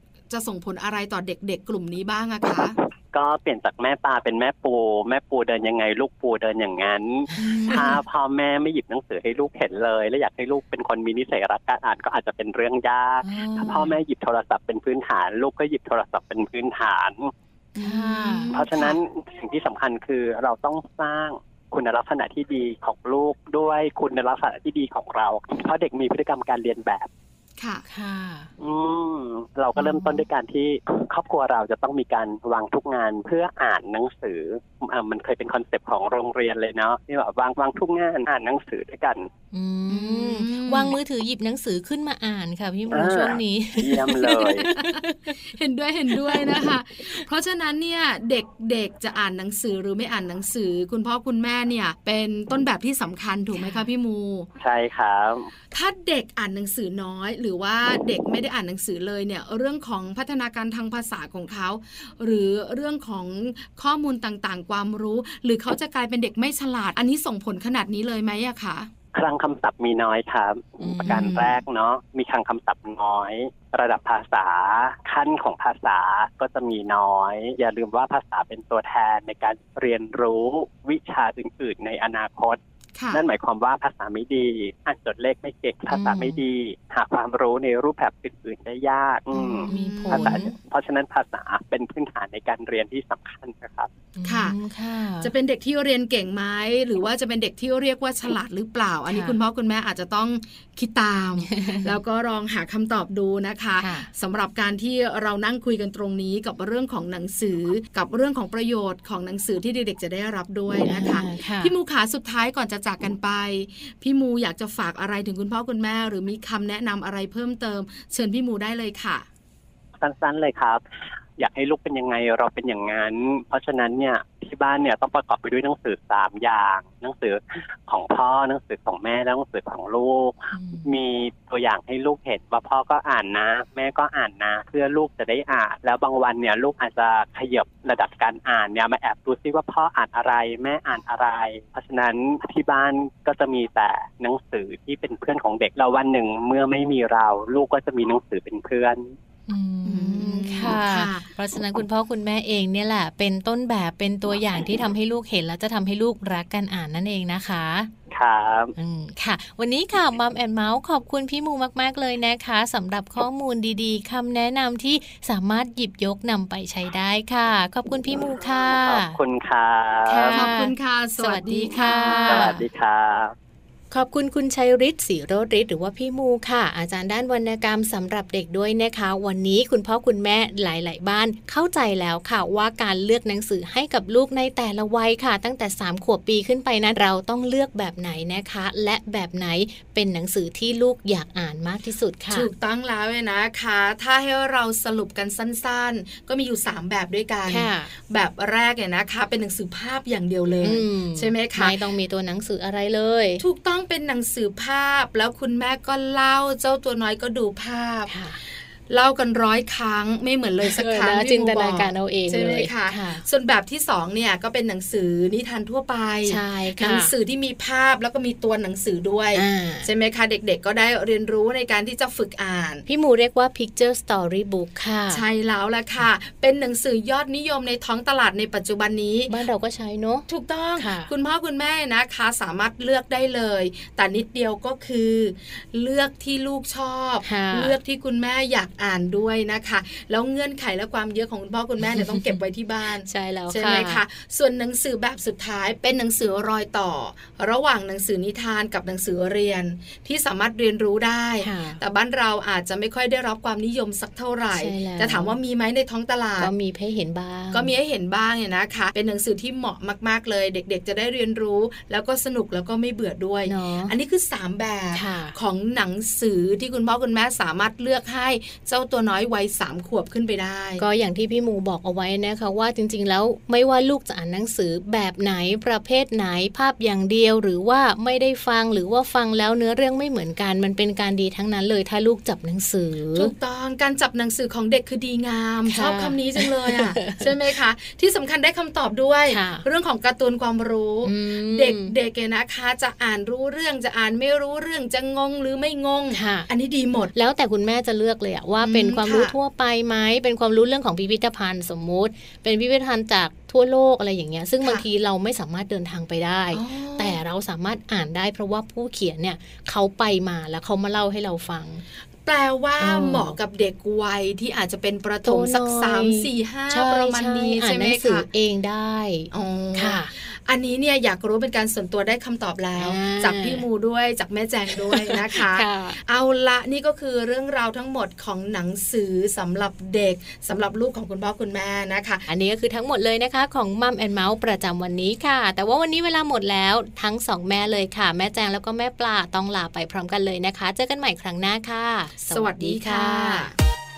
จะส่งผลอะไรต่อเด็กๆ กลุ่มนี้บ้างอะคะ ก็เปลี่ยนจากแม่ปลาเป็นแม่ปู แม่ปูเดินยังไง ลูกปูเดินอย่างนั้น ถ้าพ่อแม่ไม่หยิบหนังสือให้ลูกเห็นเลย และอยากให้ลูกเป็นคนมีนิสัยรักการอ่านก็อาจจะเป็นเรื่องยาก ถ้าพ่อแม่หยิบโทรศัพท์เป็นพื้นฐาน ลูกก็หยิบโทรศัพท์เป็นพื้นฐาน ค่ะ เพราะฉะนั้นสิ่งที่สำคัญคือเราต้องสร้างคุณลักษณะที่ดีของลูกด้วยคุณลักษณะที่ดีของเรา เพราะเด็กมีพฤติกรรมการเรียนแบบ ค่ะ ค่ะ อืมเราก็เริ่มต้นด้วยการที่ครอบครัวเราจะต้องมีการวางทุกงานเพื่ออ่านหนังสืออ่ามันเคยเป็นคอนเซปต์ของโรงเรียนเลยเนาะที่แบบวางวางทุกงานอ่านหนังสือด้วยกัน อืม อืม วางมือถือหยิบหนังสือขึ้นมาอ่านค่ะพี่หมู อ่า ช่วงนี้ เยี่ยมเลย เห็นด้วยเห็นด้วยนะคะ เพราะฉะนั้นเนี่ยเด็กๆจะอ่านหนังสือหรือไม่อ่านหนังสือ คุณพ่อคุณแม่เนี่ย เป็นต้นแบบที่สำคัญถูกไหมคะพี่มู ใช่ครับ ถ้าเด็กอ่านหนังสือน้อย หรือว่าเด็กไม่ได้อ่านหนังสือเลยเนี่ยเรื่องของพัฒนาการทางภาษาของเขา หรือเรื่องของข้อมูลต่างๆ ความรู้ หรือเขาจะกลายเป็นเด็กไม่ฉลาด อันนี้ส่งผลขนาดนี้เลยไหมอะคะ คลังคำศัพท์มีน้อยครับ อืม ประการแรกเนาะมีคลังคำศัพท์น้อย ระดับภาษาขั้นของภาษาก็จะมีน้อย อย่าลืมว่าภาษาเป็นตัวแทนในการเรียนรู้วิชาอื่นๆในอนาคต ค่ะ นั่นหมายความว่าภาษาไม่ดี อ่านจดเลขไม่เก่งภาษาไม่ดี หาความรู้ในรูปแบบอื่นๆได้ยากอืม มีผ ภา ล ษาเพราะฉะนั้นภาษาเป็นพื้นฐานในการเรียนที่สำคัญนะครับ ค่ะ อืมค่ะ จะเป็นเด็กที่เรียนเก่งไหมหรือว่าจะเป็นเด็กที่เรียกว่าฉลาดหรือเปล่า อันนี้ ค่ะ คุณพ่อคุณแม่อาจจะต้องคิดตาม แล้วก็ลองหาคำตอบดูนะคะ ค่ะ สำหรับการที่เรานั่งคุยกันตรงนี้กับเรื่องของหนังสือ กับเรื่องของประโยชน์ของหนังสือที่เด็กๆจะได้รับด้วยนะคะ อ่าค่ะ พี่มูขาสุดท้ายก่อนจะจากกันไป พี่มูอยากจะฝากอะไรถึงคุณพ่อคุณแม่ หรือมีคำแนะนำอะไรเพิ่มเติม เชิญพี่มูได้เลยค่ะ สั้นๆเลยครับ อยากให้ลูกเป็นยังไงเราเป็นอย่างนั้น เพราะฉะนั้นเนี่ยที่บ้านเนี่ยต้องประกอบไปด้วยหนังสือสามอย่าง หนังสือของพ่อหนังสือของแม่และหนังสือของลูก มีตัวอย่างให้ลูกเห็นว่าพ่อก็อ่านนะ แม่ก็อ่านนะ เพื่อลูกจะได้อ่าน แล้วบางวันเนี่ยลูกอาจจะขยับระดับการอ่านเนี่ยมาแอบดูซิว่าพ่ออ่านอะไร แม่อ่านอะไร เพราะฉะนั้นที่บ้านก็จะมีแต่หนังสือที่เป็นเพื่อนของเด็กเราวันหนึ่งเมื่อไม่มีเรา ลูกก็จะมีหนังสือเป็นเพื่อน อืมค่ะ ค่ะ เพราะฉะนั้นคุณพ่อคุณแม่เองเนี่ยแหละ เป็นต้นแบบเป็นตัวอย่างที่ทำให้ลูกเห็น แล้วจะทำให้ลูกรักการอ่านนั่นเองนะคะ ครับ อืมค่ะ วันนี้ค่ะมัมแอนเมาส์ขอบคุณพี่มูมาก ๆ เลยนะคะสำหรับข้อมูลดีๆคำแนะนำที่สามารถหยิบยกนำไปใช้ได้ค่ะ ขอบคุณพี่มูค่ะ ขอบคุณครับ ค่ะ ขอบคุณค่ะ สวัสดีค่ะ สวัสดี ส ค่ะ วัสดีครับ ขอบคุณคุณชัยฤทธิ์ศรีโรจฤทธิ์หรือว่าพี่มูค่ะ อาจารย์ด้านวรรณกรรมสำหรับเด็กด้วยนะคะ วันนี้คุณพ่อคุณแม่หลาย ๆ บ้านเข้าใจแล้วค่ะว่าการเลือกหนังสือให้กับลูกในแต่ละวัยค่ะ ตั้งแต่ 3 ขวบปีขึ้นไปนั้นเราต้องเลือกแบบไหนนะคะ และแบบไหนเป็นหนังสือที่ลูกอยากอ่านมากที่สุดค่ะ ถูกต้องแล้วเนี่ยนะคะ ถ้าให้เราสรุปกันสั้นๆ ก็มีอยู่ 3 แบบด้วยกัน ค่ะ แบบแรกเนี่ยนะคะ เป็นหนังสือภาพอย่างเดียวเลย อื ใช่ไหมคะ ไม่ต้องมีตัวหนังสืออะไรเลย ถูกต้องเป็นหนังสือภาพ แล้วคุณแม่ก็เล่าเจ้าตัวน้อยก็ดูภาพ ค่ะ เล่ากันร้อยครั้งไม่เหมือนเลยสักครั้ง เออนะ ที่ จินตนาการเอาเอง ใช่ไหม เลย คะ ค่ะ ส่วนแบบที่สองเนี่ยก็เป็นหนังสือนิทานทั่วไป ใช่ ห ค่ะ นังสือที่มีภาพแล้วก็มีตัวหนังสือด้วย อ่า ใช่ไหมคะ เด็กๆ ก็ได้เรียนรู้ในการที่จะฝึกอ่าน พี่หมูเรียกว่า picture story book ค่ะ ใช่แล้วล่ะค่ะ เป็นหนังสือยอดนิยมในท้องตลาดในปัจจุบันนี้ บ้านเราก็ใช้เนอะ ถูกต้อง ค่ะ ณพ่อคุณแม่นะคะสามารถเลือกได้เลย แต่นิดเดียวก็คือ เลือกที่ลูกชอบ ค่ะ เลือกที่คุณแม่อยากอ่านด้วยนะคะ แล้วเงื่อนไขและความเยอะของคุณพ่อคุณแม่เนี่ยต้องเก็บไว้ที่บ้าน ใช่แล้ว ใช่ไห ค่ะ มคะส่วนหนังสือแบบสุดท้ายเป็นหนังสือรอยต่อ ระหว่างหนังสือนิทานกับหนังสือเรียน ที่สามารถเรียนรู้ได้ ค่ะ แต่บ้านเราอาจจะไม่ค่อยได้รับความนิยมสักเท่าไหร่ ใช่แล้ว แต่ถามว่ามีไหมในท้องตลาด ก็มีให้เห็นบ้าง ก็มีให้เห็นบ้างเนี่ยนะคะ เป็นหนังสือที่เหมาะมาก ๆ เลย เด็ก ๆ จะได้เรียนรู้ แล้วก็สนุกแล้วก็ไม่เบื่อด้วย เนาะ อันนี้คือ 3 แบบ ค่ะ ของหนังสือที่คุณพ่อคุณแม่สามารถเลือกให้เจ้าตัวน้อยวัยสามขวบขึ้นไปได้ ก็อย่างที่พี่หมูบอกเอาไว้นะคะว่าจริงๆแล้วไม่ว่าลูกจะอ่านหนังสือแบบไหนประเภทไหนภาพอย่างเดียว หรือว่าไม่ได้ฟังหรือว่าฟังแล้วเนื้อเรื่องไม่เหมือนกัน มันเป็นการดีทั้งนั้นเลยถ้าลูกจับหนังสือ ถูกต้องการจับหนังสือของเด็กคือดีงาม ค่ะ ชอบคำนี้จังเลย อ่ะ ใช่ไหมคะ ที่สำคัญได้คำตอบด้วย ค่ะ เรื่องของการ์ตูนความรู้ อืม เด็กเด็กเนี่ยนะคะ จะอ่านรู้เรื่องจะอ่านไม่รู้เรื่องจะงงหรือไม่งง ค่ะ อันนี้ดีหมด แล้วแต่คุณแม่จะเลือกเลยอะว่า อืม เป็นความรู้ ค่ะ ทั่วไปไหมเป็นความรู้เรื่องของพิพิธภัณฑ์สมมุติ เป็นพิพิธภัณฑ์จากทั่วโลกอะไรอย่างเงี้ยซึ่งบางทีเราไม่สามารถเดินทางไปได้ อ๋อ แต่เราสามารถอ่านได้เพราะว่าผู้เขียนเนี่ยเขาไปมาแล้วเขามาเล่าให้เราฟัง แปลว่า อืม เหมาะกับเด็กวัยที่อาจจะเป็นประถตัมวน้อย สักสามสี่ห้า ใช่ ประมาณนี้ อ่า ใช่ น ไห ห ม นังสือ คะ เองได้ อ๋อ ค่ะ อันนี้เนี่ยอยากรู้เป็นการส่วนตัวได้คำตอบแล้ว อ่า จากพี่มูด้วยจากแม่แจงด้วยนะคะ ค่ะ เอาละนี่ก็คือเรื่องราวทั้งหมดของหนังสือสำหรับเด็กสำหรับลูกของคุณพ่อคุณแม่นะคะ อันนี้ก็คือทั้งหมดเลยนะคะของมัมแอนเมาส์ประจำวันนี้ค่ะ แต่ว่าวันนี้เวลาหมดแล้วทั้งสองแม่เลยค่ะ แม่แจงแล้วก็แม่ปลาต้องลาไปพร้อมกันเลยนะคะ เจอกันใหม่ครั้งหน้าค่ะ สวัสดีค่ะ